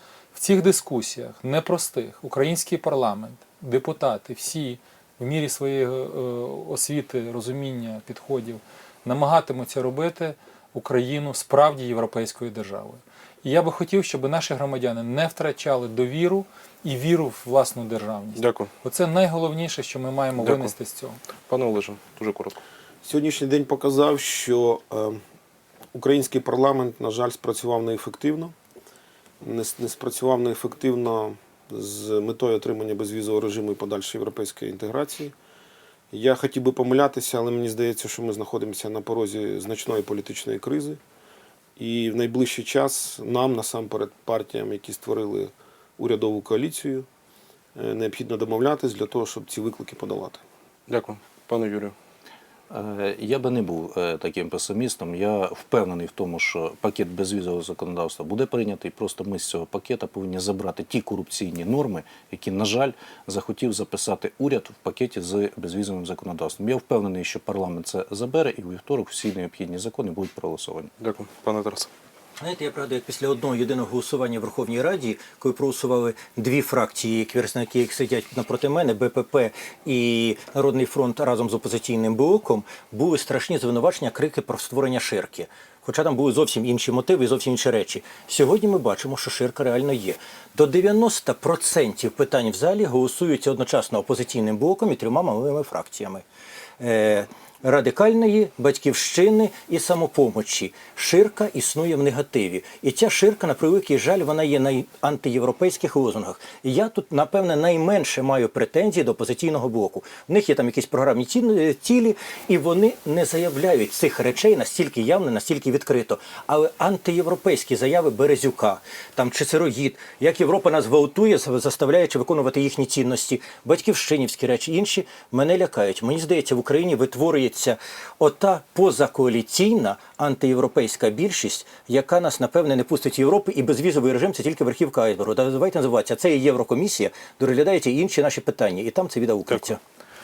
В цих дискусіях непростих український парламент, депутати, всі в мірі своєї е, освіти, розуміння, підходів намагатимуться робити Україну справді європейською державою. І я би хотів, щоб наші громадяни не втрачали довіру і віру в власну державність. Дякую. Оце найголовніше, що ми маємо Дякую. винести з цього. Пане Олеже, дуже коротко. Сьогоднішній день показав, що е, український парламент, на жаль, спрацював неефективно. Не, не спрацював неефективно з метою отримання безвізового режиму і подальшої європейської інтеграції. Я хотів би помилятися, але мені здається, що ми знаходимося на порозі значної політичної кризи. І в найближчий час нам, насамперед, партіям, які створили урядову коаліцію, е, необхідно домовлятись для того, щоб ці виклики подолати. Дякую, пане Юрію. Е, Я би не був е, таким песимістом. Я впевнений в тому, що пакет безвізового законодавства буде прийнятий. Просто ми з цього пакета повинні забрати ті корупційні норми, які, на жаль, захотів записати уряд в пакеті з безвізовим законодавством. Я впевнений, що парламент це забере, і у вівторок всі необхідні закони будуть проголосовані. Дякую, пане Тарасе. Знаєте, я пригадую, як після одного єдиного голосування в Верховній Раді, коли проголосували дві фракції, які сидять напроти мене, БПП і Народний фронт разом з опозиційним блоком, були страшні звинувачення, крики про створення ширки. Хоча там були зовсім інші мотиви і зовсім інші речі. Сьогодні ми бачимо, що ширка реально є. До 90% питань в залі голосуються одночасно опозиційним блоком і трьома малими фракціями. Е, радикальної, батьківщини і самопомочі. Ширка існує в негативі. І ця ширка, на превеликий жаль, вона є на антиєвропейських лозунгах. І я тут, напевне, найменше маю претензій до опозиційного блоку. В них є там якісь програмні ці- цілі, і вони не заявляють цих речей настільки явно, настільки відкрито. Але антиєвропейські заяви Березюка, там чи сироїд, як Європа нас гвалтує, заставляючи виконувати їхні цінності, батьківщинівські речі, інші мене лякають. Мені здається, в Україні витворюється ота позакоаліційна антиєвропейська більшість, яка нас напевне не пустить в Європу, і безвізовий режим це тільки верхівка айсбергу. Давайте називатися. Це є Єврокомісія, де розглядається інші наші питання, і там це відаукується.